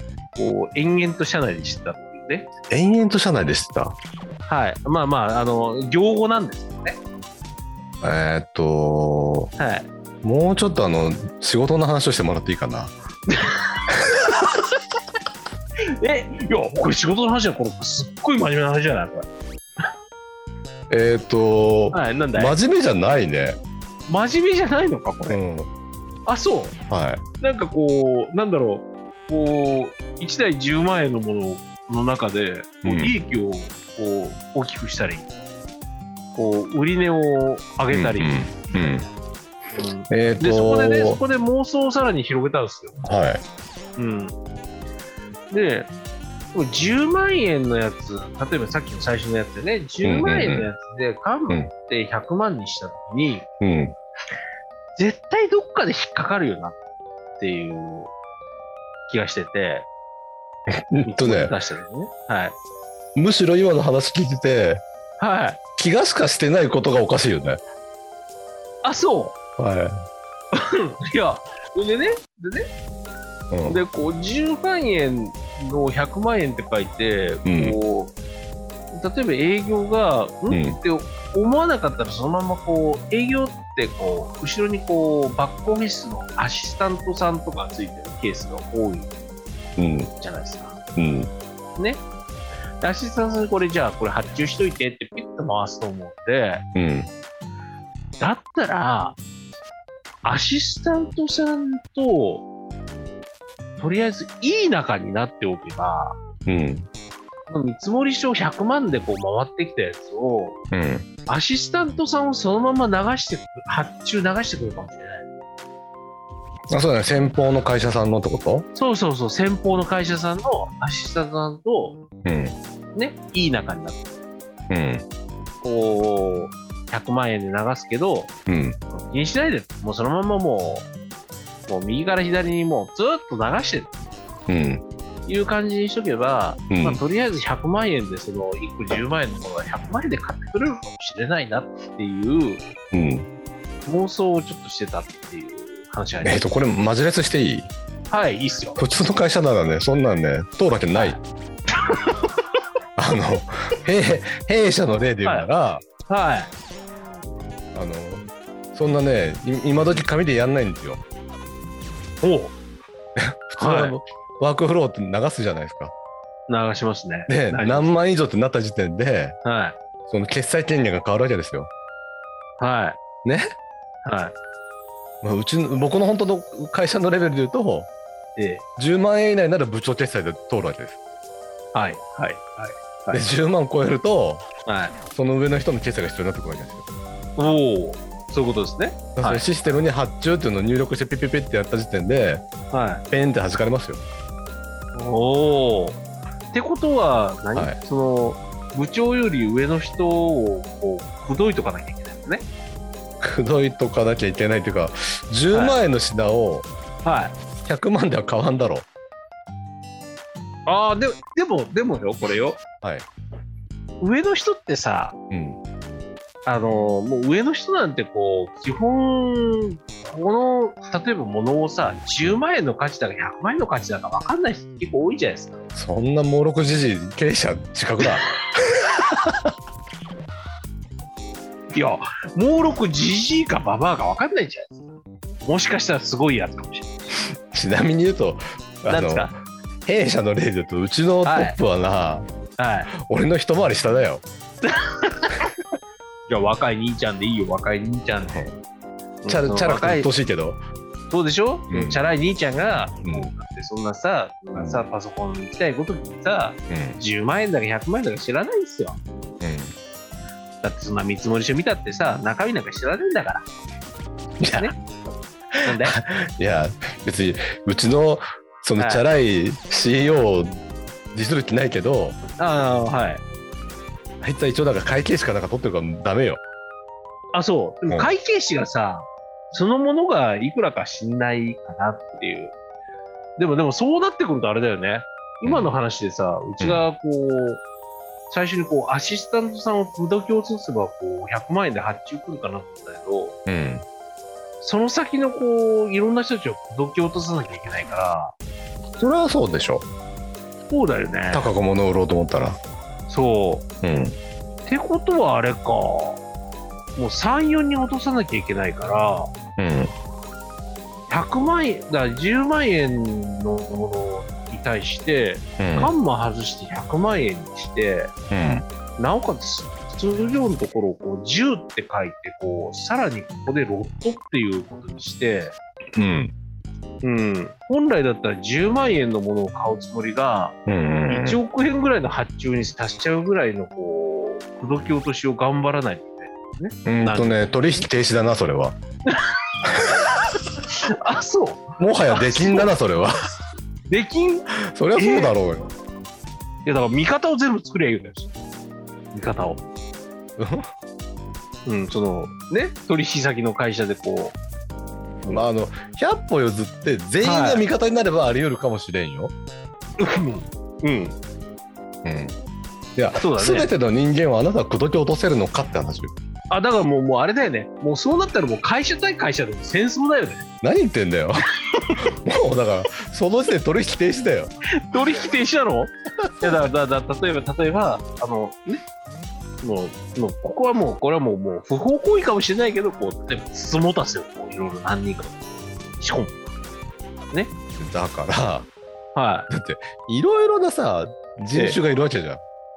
こう延々と社内でしてたっていうね、延々と社内でしてたはい、まあまああの行語なんですよね、えーっとはい、もうちょっとあの仕事の話をしてもらっていいかなえいやこれ仕事の話だこれすっごい真面目な話じゃないこえーっと、れ、はい、なんだい、真面目じゃないね真面目じゃないのかこうれんあそうはいなんかこうなんだろうこう1台10万円のものの中でこううん利益をこう大きくしたり、こう売り値を上げたり、うんうんうんえーっとでそこでねそこで妄想をさらに広げたんですよはいうん、で、10万円のやつ、例えばさっきの最初のやつでね、10万円のやつで、頑張って100万にしたときに、うん絶対どっかで引っかかるよなっていう気がしてて、えっとね出してるのね。はい。むしろ今の話聞いててはい。気がしかしてないことがおかしいよねあ、そはう。いや、でね、でね、い、うん、で、こう、10万円の100万円って書いて、こう、例えば営業が、んうんって思わなかったらそのままこう営業ってこう後ろにこうバックオフィスのアシスタントさんとかついてるケースが多いうんじゃないですか。うんでアシスタントさんにこれじゃあこれ発注しといてってピッと回すと思うんでうんだったらアシスタントさんととりあえずいい仲になっておけばうんこの見積書100万でこう回ってきたやつをうんアシスタントさんをそのまま流してく発注流してくるかもしれない。あそうだね先方の会社さんのってことそうそうそう、先方の会社さんのアシスタントさんと、うんね、いい仲になって、うんこう、100万円で流すけど、うん気にしないで、もうそのままもう、もう右から左にもうずっと流してるうんっていう感じにしとけば、うんまあ、とりあえず100万円で、その1個10万円のものは100万円で買ってくれるかもしれないなっていううん妄想をちょっとしてたっていう話がありえまっす。とこれマジレスしていいはい、いいっすよ。普通の会社ならねそんなんね通るわけない あの弊弊社の例で言うなら、はい。あのそんなねい今時紙でやんないんですよお普通の、はいワークフローって流すじゃないですか流しますね。で流し何万以上ってなった時点ではその決済権限が変わるわけですよ、い。はい。ねはい。まあ、うちの僕の本当の会社のレベルで言うとええ、 10万円以内なら部長決済で通るわけですはい、はい、はいで10万超えるとはい。はい。その上の人の決済が必要になってくるわけですよおお、そういうことですね。だからそはのいシステムに発注っていうのを入力してピピピってやった時点ではペンって弾かれますよい。おお。ってことは何、はいその、部長より上の人を、こう、くどいとかなきゃいけないですね。くどいとかなきゃいけないというか10万円の品をはい。 100万では買わんだろうああ、でも、でも、でもよ、これよ。はい。上の人ってさ、うんあのもう上の人なんてこう基本この例えば物をさ10万円の価値だか100万円の価値だか分かんない人結構多いじゃないですかそんな猛録じじい経営者自覚 だいや、猛録じじいかババアか分かんないじゃないですか。もしかしたらすごいやつかもしれない。ちなみに言うと、なあんでのす、か弊社の例で言うと、うちのトップはな、はい。俺の一回り下だよ。じゃあ若い兄ちゃんでいいよ、若い兄ちゃんで。チャラ、チャラくて若うっいと、うしいけど。そうでしょ、うんチャラい兄ちゃんが、うんもうだってそんなさ、さ、パソコンに行きたいことにさ、うん。 10万円だか100万円だか知らないんですよ。うだってそんな見積もり書見たってさ、中身なんか知らないんだかん。いやね、ら。なんでいや別に、うちの、そのはいチャラい CEO をディスる気ないけど、あ あ、はい。あいつは一応なんか会計士かなんか取ってるからダメよ。あ、そう。でもうん会計士がさ、そのものがいくらか知んないかなっていう。でも、でもそうなってくるとあれだよね。今の話でさ、うちがこう、最初にこう、アシスタントさんを口説き落とせば、こう、100万円で発注来るかなと思ったけど、うん。その先のこう、いろんな人たちを口説き落とさなきゃいけないかそれはそうでしょ。ら、そうだよね。高く物を売ろうと思ったら。そう。うん。ってことはあれか、もう3、4人落とさなきゃいけないから、うん。 100万円、だから10万円のものに対して、うん。カンマ外して100万円にして、うん。ななおかつ通常のところをこう10って書いてこう、さらにここでロットっていうことにして、うん。うん、本来だったら10万円のものを買うつもりが、うん。うん。 1億円ぐらいの発注に達しちゃうぐらいのこう、口説き落としを頑張らないといけない。うんとね、取引停止だな、それは。あ、そう。もはや出禁だな、それ は。できんそりゃそうだろうよ。いやだから味方を全部作りゃいいんだよ。味方を。うん、その、ね、取引先の会社でこ まあ、あの、100歩譲って、全員が味方になればあり得るかもしれんよ。う、ううん、ん。いや、そうだすべ、ね。ての人間はあなたは口説き落とせるのかって話よ。あ、だからもう、もうあれだよね。もうそうなったらもう会社対会社でも戦争だよね。何言ってんだよ。 もうだから、その時点で取引停止だよ。 取引停止なのいや、だから、だから、例えば、例えば、あの、ね、もう、もうここはもう、これはもう、もう不法行為かもしれないけど、こう、例えば、つもたせをこう、いろいろ何人か、仕込む。だから、はだって、いろいろなさ、人種がいるわけじゃい。